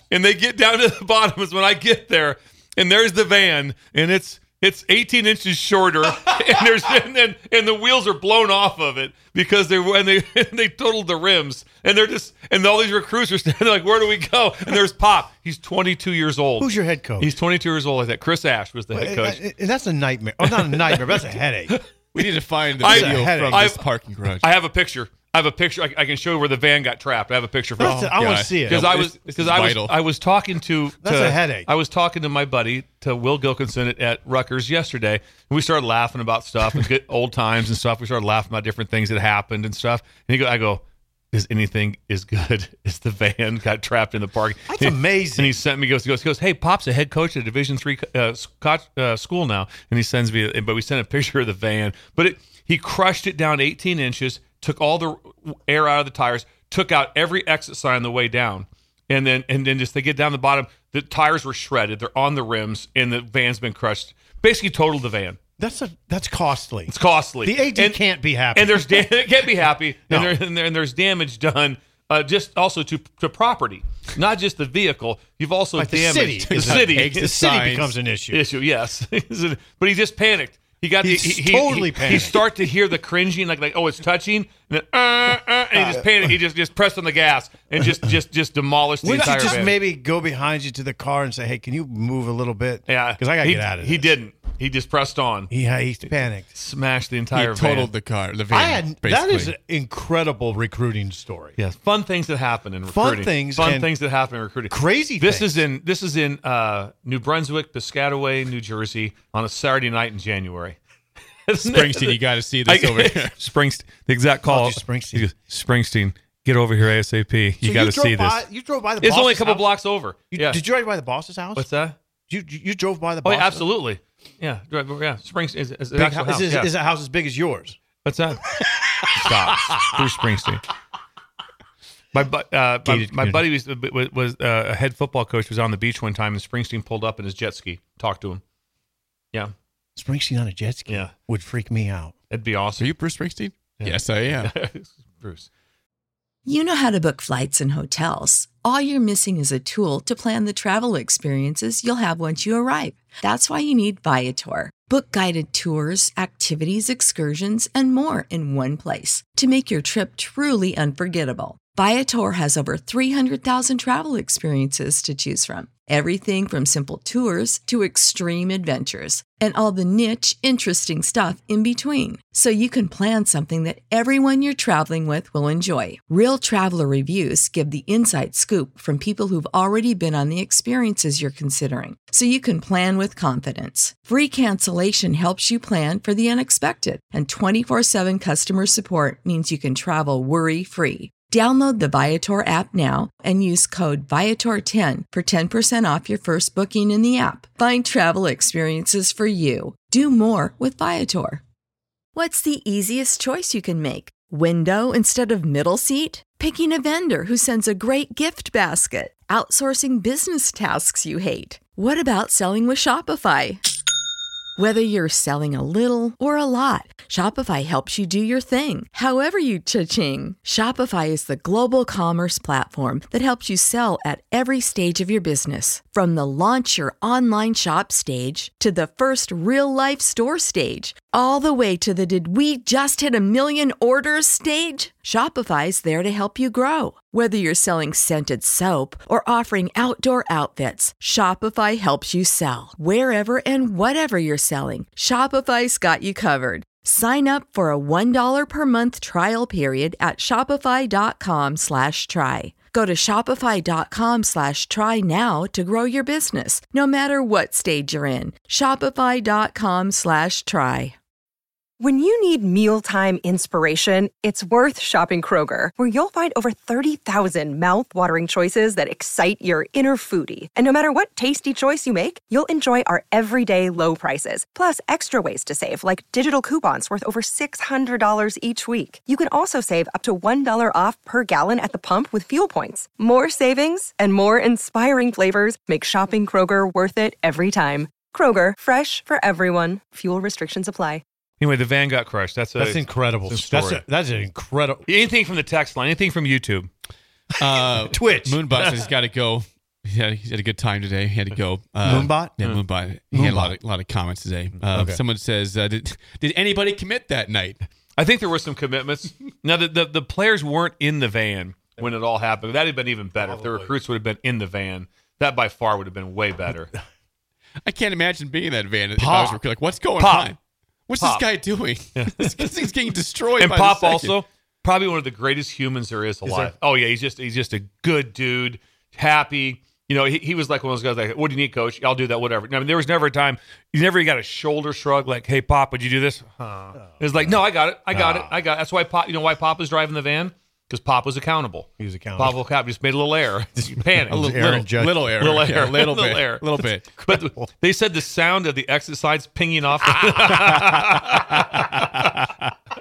And they get down to the bottom is when I get there, and there's the van, and it's it's 18 inches shorter, and there's and, then and the wheels are blown off of it because they and they and they totaled the rims, and they're just and all these recruits are standing like, where do we go? And there's Pop, he's 22 years old. Who's your head coach? He's 22 years old. I think Chris Ash was the head coach. Uh, uh, that's a nightmare. Oh, not a nightmare, but that's a headache. We need to find the I- video I- from I- this parking garage. I have a picture. I have a picture. I, I can show you where the van got trapped. I have a picture from. That's- I want God. to see it. because Yeah, I this- was this because is I was vital. I was talking to That's to- a headache. I was talking to my buddy to Will Gilkinson at, at Rutgers yesterday, and we started laughing about stuff and good old times and stuff. We started laughing about different things that happened and stuff. And he go, I go, is anything is good? Is the van got trapped in the parking? That's amazing. And he sent me he goes he goes he goes. Hey, pops a head coach at a Division three uh, Scotch, uh, school now, and he sends me. a- But we sent a picture of the van. But it, he crushed it down 18 inches, took all the air out of the tires, took out every exit sign on the way down, and then and then just they get down the bottom. The tires were shredded. They're on the rims, and the van's been crushed. Basically, totaled the van. That's a that's costly. It's costly. The AD And- can't be happy. and there's da- it can't be happy, No. and, there, and, there, and there's damage done. Uh, just also to to property, not just the vehicle. You've also Like the damaged city. the city. Exit the city signs. becomes an issue. issue. Yes, but he just panicked. He got He's the, he, he- totally he- He panicked. start to hear the cringing, like like oh it's touching, and then uh, uh, and he just panicked. He just just pressed on the gas and just just just demolished the Wouldn't entire you just van. maybe go behind you to the car and say, "Hey, can you move a little bit?" yeah, because I got to he, get out of. He this. didn't. He just pressed on. He he panicked. smashed the he entire totaled van. the car. The van, I had that basically. is an incredible recruiting story. Yes, fun things that happen in Fun recruiting. things fun and things that happen in recruiting. crazy This things. is in this is in uh, New Brunswick, Piscataway, New Jersey, on a Saturday night in January. Springsteen, you got to see this over here. Springsteen, the exact call. Called you Springsteen. He goes, Springsteen, get over here ASAP. So you got to drove see by- this. You drove by the. It's only a boss's couple house? blocks over. You- yeah. Did you drive by the boss's house? What's that? You you you drove by the. Oh, boss's yeah, absolutely. Yeah, dri- yeah. Springsteen is, is, an Big actual house. Is, house, yeah. is a house as big as yours? What's that? Stop. Bruce Springsteen. My bu- uh, my, Gated my buddy was, was, was uh, a head football coach was on the beach one time and Springsteen pulled up in his jet ski. Talked to him. Yeah, Springsteen on a jet ski Yeah. would freak me out. that'd be awesome. Are you Bruce Springsteen? Yes, I am. Bruce. You know how to book flights and hotels. All you're missing is a tool to plan the travel experiences you'll have once you arrive. That's why you need Viator. Book guided tours, activities, excursions, and more in one place to make your trip truly unforgettable. Viator has over 300,000 travel experiences to choose from. Everything from simple tours to extreme adventures and all the niche, interesting stuff in between. So you can plan something that everyone you're traveling with will enjoy. Real traveler reviews give the inside scoop from people who've already been on the experiences you're considering, so you can plan with confidence. Free cancellation helps you plan for the unexpected, and 24 7 customer support means you can travel worry free. Download the Viator app now and use code Viator10 for 10% off your first booking in the app. Find travel experiences for you. Do more with Viator. What's the easiest choice you can make? Window instead of middle seat? Picking a vendor who sends a great gift basket? Outsourcing business tasks you hate? What about selling with Shopify? Whether you're selling a little or a lot, Shopify helps you do your thing, however you cha-ching. Shopify is the global commerce platform that helps you sell at every stage of your business. From the launch your online shop stage to the first real life store stage, all the way to the did we just hit a million orders stage? Shopify's there to help you grow. Whether you're selling scented soap or offering outdoor outfits, Shopify helps you sell. Wherever and whatever you're selling, Shopify's got you covered. Sign up for a $1 per month trial period at shopify.com slash try. Go to shopify.com slash try now to grow your business, no matter what stage you're in. Shopify.com slash try. When you need mealtime inspiration, it's worth shopping Kroger, where you'll find over 30,000 mouthwatering choices that excite your inner foodie. And no matter what tasty choice you make, you'll enjoy our everyday low prices, plus extra ways to save, like digital coupons worth over $600 each week. You can also save up to $1 off per gallon at the pump with fuel points. More savings and more inspiring flavors make shopping Kroger worth it every time. Kroger, fresh for everyone. Fuel restrictions apply. Anyway, the van got crushed. That's a, That's incredible. it's a That's story. a, that's an incredible. anything from the text line, anything from YouTube. Uh, Twitch. Moonbot has got to go. He had, he had a good time today. He had to go. Uh, Moonbot? Yeah, Mm. Moonbot. He had a lot of, lot of comments today. Uh, Someone says, uh, did, did anybody commit that night? I think there were some commitments. now the, the the players weren't in the van when it all happened. That'd have been even better if the recruits would have been in the van. That by far would have been way better. I can't imagine being in that van. if I Pop. was like, what's going Pop. on? What's Pop. this guy doing? this thing's getting destroyed. and by the Pop second. also probably one of the greatest humans there is alive. oh yeah, he's just he's just a good dude, happy. You know, he, he was like one of those guys like, "What do you need, Coach? I'll do that, whatever." I mean, there was never a time you never got a shoulder shrug like, "Hey, Pop, would you do this?" Huh. It was like, "No, I got it, I got it, I got." It. That's why Pop. You know why Pop was driving the van because Pop was accountable. He was accountable. Pop, Pop just made a little error, panic, A little, Aaron little, Judge. little error. Little Yeah, error. little, Little bit. error. Little bit. But th- they said the sound of the exit signs pinging off.